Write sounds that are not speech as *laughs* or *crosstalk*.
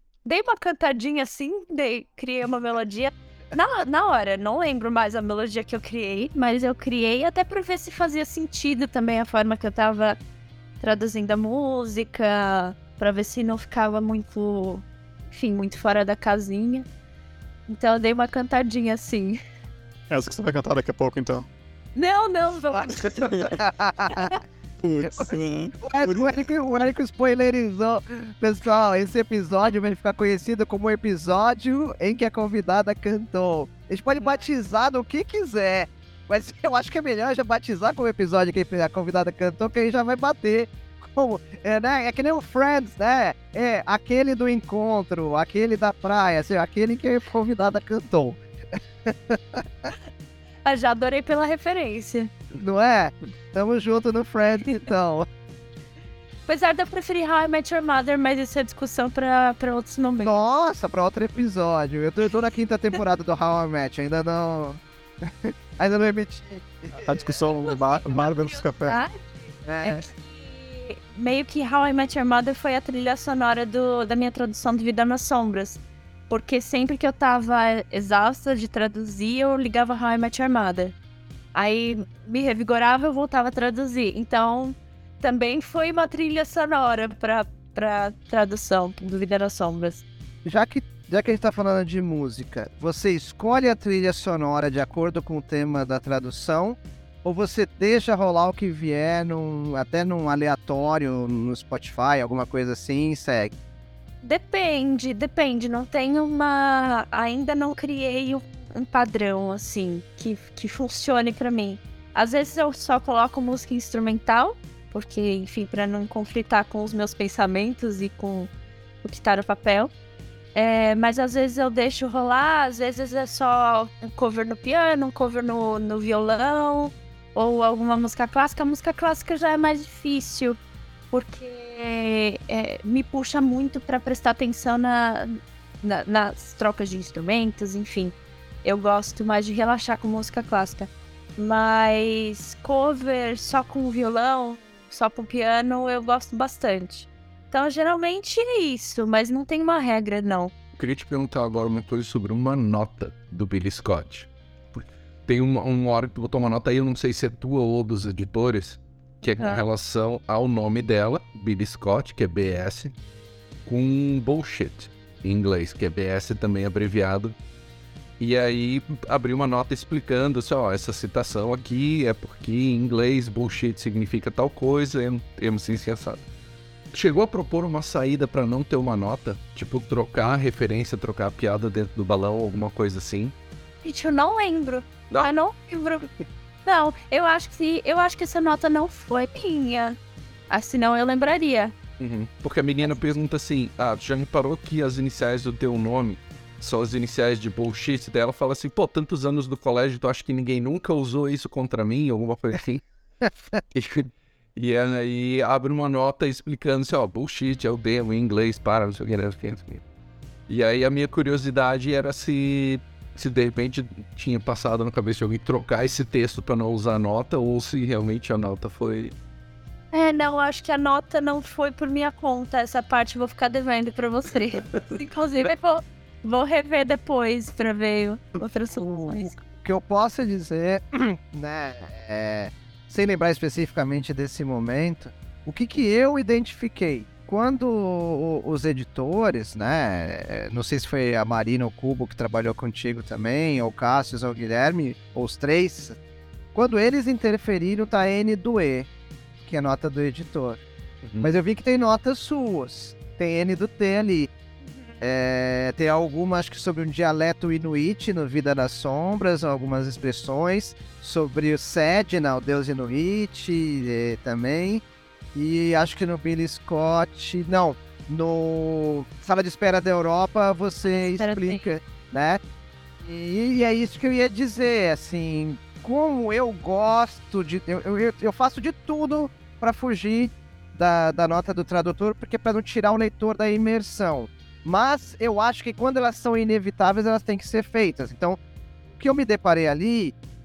dei uma cantadinha assim, dei, criei uma melodia. Na, na hora, não lembro mais a melodia que eu criei, mas eu criei até pra ver se fazia sentido também a forma que eu tava traduzindo a música, pra ver se não ficava muito, enfim, muito fora da casinha. Então eu dei uma cantadinha assim. Essa que você vai cantar daqui a pouco, então. Não, não, não. *laughs* *laughs* Putz. O Érico, o Érico, o Érico spoilerizou. Pessoal, esse episódio vai ficar conhecido como o episódio em que a convidada cantou. A gente pode batizar do que quiser. Mas *laughs* eu acho que é melhor já batizar como episódio que a convidada cantou, que aí já vai bater. Como, é, né? é que nem o Friends, né? É aquele do encontro, aquele da praia, assim, aquele que a convidada cantou. *laughs* Ah, Já adorei pela referência. Não é? Tamo junto no Friends, então. Apesar de eu preferir How I Met Your Mother, mas isso é discussão pra, pra outros momentos. Nossa, pra outro episódio. Eu tô, eu tô na quinta temporada do How I Met, ainda não. *laughs* ainda não emiti. A discussão bar versus café. Tá? É. É que meio que How I Met Your Mother foi a trilha sonora do, da minha tradução de Vida nas Sombras. Porque sempre que eu tava exausta de traduzir, eu ligava How I Met Your Mother. Aí me revigorava, eu voltava a traduzir. Então, também foi uma trilha sonora pra, pra tradução do Vida nas Sombras. Já que, já que a gente tá falando de música, você escolhe a trilha sonora de acordo com o tema da tradução? Ou você deixa rolar o que vier num, até num aleatório no Spotify, alguma coisa assim, e segue? Depende, depende. Não tem uma. Ainda não criei um, padrão, assim, que, que funcione pra mim. Às vezes eu só coloco música instrumental, porque, enfim, pra não conflitar com os meus pensamentos e com o que tá no papel. É, mas às vezes eu deixo rolar, às vezes é só um cover no piano, um cover no, no violão, ou alguma música clássica. A música clássica já é mais difícil, porque é, me puxa muito para prestar atenção na, na, nas trocas de instrumentos, enfim. Eu gosto mais de relaxar com música clássica. Mas cover só com violão, só com piano, eu gosto bastante. Então, geralmente é isso, mas não tem uma regra, não. Eu queria te perguntar agora uma coisa sobre uma nota do Billy Scott. Tem uma, uma hora que tu botou uma nota aí, eu não sei se é tua ou dos editores, que é com ah. relação ao nome dela, Billy Scott, que é BS, com bullshit em inglês, que é BS também abreviado. E aí abri uma nota explicando assim, ó, essa citação aqui é porque em inglês bullshit significa tal coisa, eu, eu me sinto sensado. Chegou a propor uma saída para não ter uma nota? Tipo, trocar a referência, trocar a piada dentro do balão, alguma coisa assim? Gente, eu não lembro. Não. Eu não lembro. Não, eu acho que eu acho que essa nota não foi minha. Ah, senão eu lembraria. Uhum. Porque a menina pergunta assim: Ah, já reparou que as iniciais do teu nome são as iniciais de bullshit? Daí ela fala assim: Pô, tantos anos do colégio, tu acha que ninguém nunca usou isso contra mim? Alguma coisa assim. *laughs* e, aí abre uma nota explicando assim: Ó, bullshit é o B, o inglês, para, não sei o que, não sei o que. E aí a minha curiosidade era se se de repente tinha passado na cabeça de alguém trocar esse texto para não usar a nota ou se realmente a nota foi. É, não, acho que a nota não foi por minha conta. Essa parte eu vou ficar devendo para você. *laughs* Inclusive, vou, vou rever depois para ver outras soluções. O que eu posso dizer, *clears throat* né, é, sem lembrar especificamente desse momento, o que, que eu identifiquei quando os editores, né? Eh, não sei se foi a Marina ou o Cubo que trabalhou contigo também, ou o Cássio ou o Guilherme, ou os três, quando eles interferiram, tá N do E, que é nota do editor. Uhum. Mas eu vi que tem notas suas. Tem N do T ali. É, tem alguma, acho que sobre um dialeto inuit no Vida das Sombras, algumas expressões. Sobre o Sedna, o deus inuit eh, também. E acho que no Billy Scott. Não, no Sala de Espera da Europa você Espera explica, né? E, e, é isso que eu ia dizer, assim, como eu gosto de. Eu, eu, eu faço de tudo para fugir da, da nota do tradutor, porque para não tirar o leitor da imersão. Mas eu acho que quando elas são inevitáveis, elas têm que ser feitas. Então, o que eu me deparei ali,